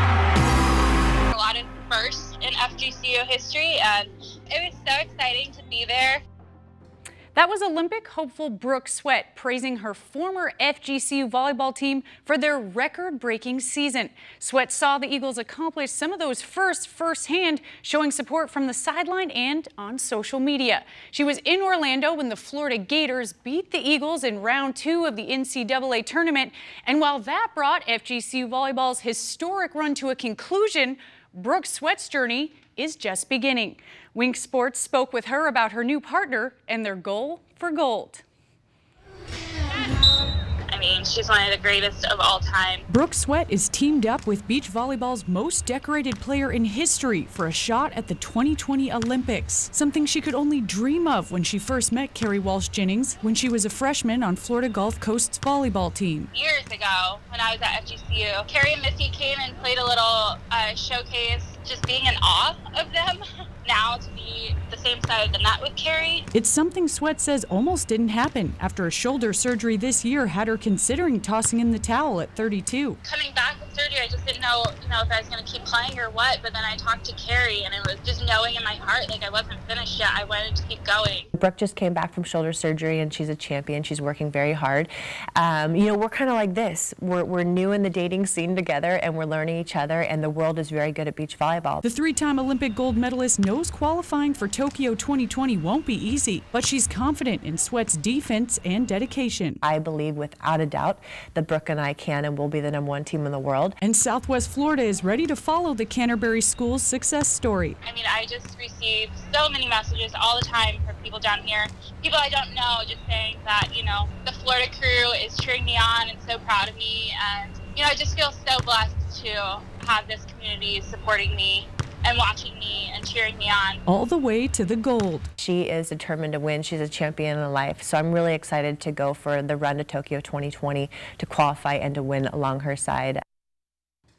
A lot of firsts in FGCU history, and it was so exciting to be there. That was Olympic hopeful Brooke Sweat praising her former FGCU volleyball team for their record-breaking season. Sweat saw the Eagles accomplish some of those firsts firsthand, showing support from the sideline and on social media. She was in Orlando when the Florida Gators beat the Eagles in round two of the NCAA tournament. And while that brought FGCU volleyball's historic run to a conclusion, Brooke Sweat's journey is just beginning. Wink Sports spoke with her about her new partner and their goal for gold. I mean, she's one of the greatest of all time. Brooke Sweat is teamed up with beach volleyball's most decorated player in history for a shot at the 2020 Olympics, something she could only dream of when she first met Kerri Walsh Jennings when she was a freshman on Florida Gulf Coast's volleyball team. Years ago, when I was at FGCU, Carrie and Missy came and played a little uh, showcase, just being in awe of them. now to be the same side of the net with Kerri. It's something Sweat says almost didn't happen after a shoulder surgery this year had her considering tossing in the towel at 32. Coming back just didn't know, you know, if I was going to keep playing or what. But then I talked to Kerri, and it was just knowing in my heart, like I wasn't finished yet. I wanted to keep going. Brooke just came back from shoulder surgery, and she's a champion. She's working very hard. Um, you know, we're kind of like this. We're, we're new in the dating scene together, and we're learning each other. And the world is very good at beach volleyball. The three-time Olympic gold medalist knows knows qualifying for Tokyo 2020 won't be easy, but she's confident in Sweat's defense and dedication. I believe without a doubt that Brooke and I can and will be the number one team in the world. And Southwest Florida is ready to follow the Canterbury School's success story. I mean, I just receive so many messages all the time from people down here, people I don't know, just saying that, you know, the Florida crew is cheering me on and so proud of me. And, you know, I just feel so blessed to have this community supporting me and watching me and cheering me on. All the way to the gold. She is determined to win. She's a champion in life. So I'm really excited to go for the run to Tokyo 2020 to qualify and to win along her side.